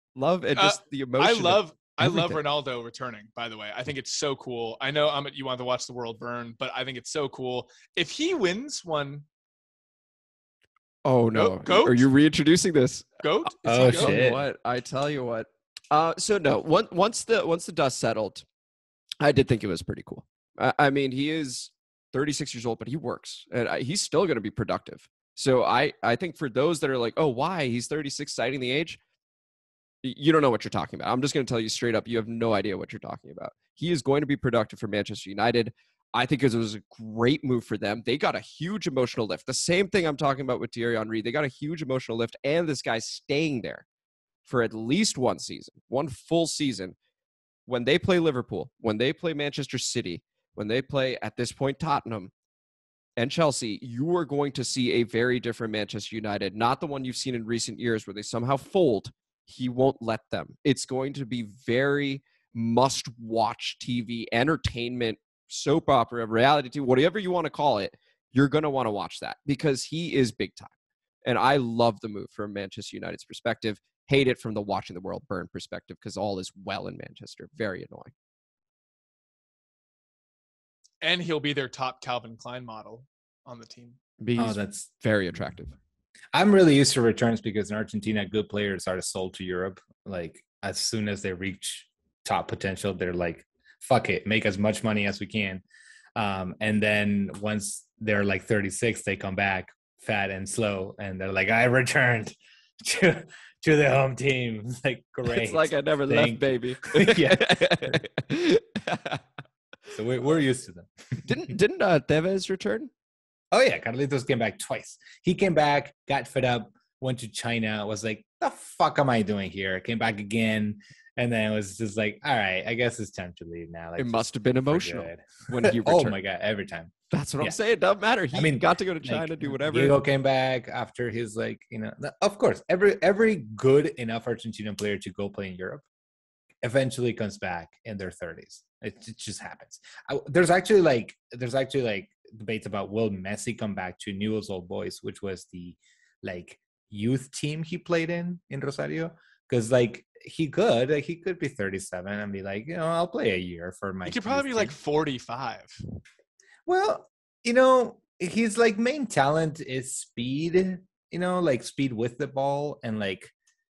love and Uh, just the emotion. I love I love. Ronaldo returning, by the way. I think it's so cool. I know Amit, you want to watch the world burn, but I think it's so cool. If he wins one Oh no! goat? Are you reintroducing this? goat, is Oh, goat? shit. what I tell you what. Uh, so no, once once the once the dust settled, I did think it was pretty cool. I, I mean, he is 36 years old, but he works, and I, he's still going to be productive. So I I think for those that are like, oh, why he's 36, citing the age, you don't know what you're talking about. I'm just going to tell you straight up, you have no idea what you're talking about. He is going to be productive for Manchester United. I think it was a great move for them. They got a huge emotional lift. The same thing I'm talking about with Thierry Henry. They got a huge emotional lift, and this guy's staying there for at least one season, one full season. When they play Liverpool, when they play Manchester City, when they play at this point Tottenham, and Chelsea, you are going to see a very different Manchester United, not the one you've seen in recent years where they somehow fold. He won't let them. It's going to be very must watch TV, entertainment, soap opera, reality TV, whatever you want to call it. You're going to want to watch that because he is big time. And I love the move from Manchester United's perspective. Hate it from the watching the world burn perspective because all is well in Manchester. Very annoying. And he'll be their top Calvin Klein model on the team. He's oh, that's very attractive. I'm really used to returns because in Argentina, good players are sold to Europe. Like as soon as they reach top potential, they're like, "Fuck it, make as much money as we can." Um, and then once they're like 36, they come back fat and slow, and they're like, "I returned to to the home team." It's like great. It's like I never left, Thank- baby. Yeah. so we're, we're used to them. didn't didn't uh, Tevez return? Oh yeah, Carlitos came back twice. He came back, got fed up, went to China, was like, "The fuck am I doing here?" Came back again, and then it was just like, "All right, I guess it's time to leave now." Like, It must have been emotional when he oh my god, every time. That's what I'm saying. It doesn't matter. He I mean, got to go to Like, China, do whatever. Diego came back after his like, you know, of course, every every good enough Argentinian player to go play in Europe eventually comes back in their 30s. It, it just happens. I, there's actually like there's actually like debates about will Messi come back to Newell's Old Boys, which was the like youth team he played in in Rosario, because like he could like, he could be 37 and be like, you know, I'll play a year for my. He could probably be like 45. Well, you know, his like main talent is speed, you know, like speed with the ball and like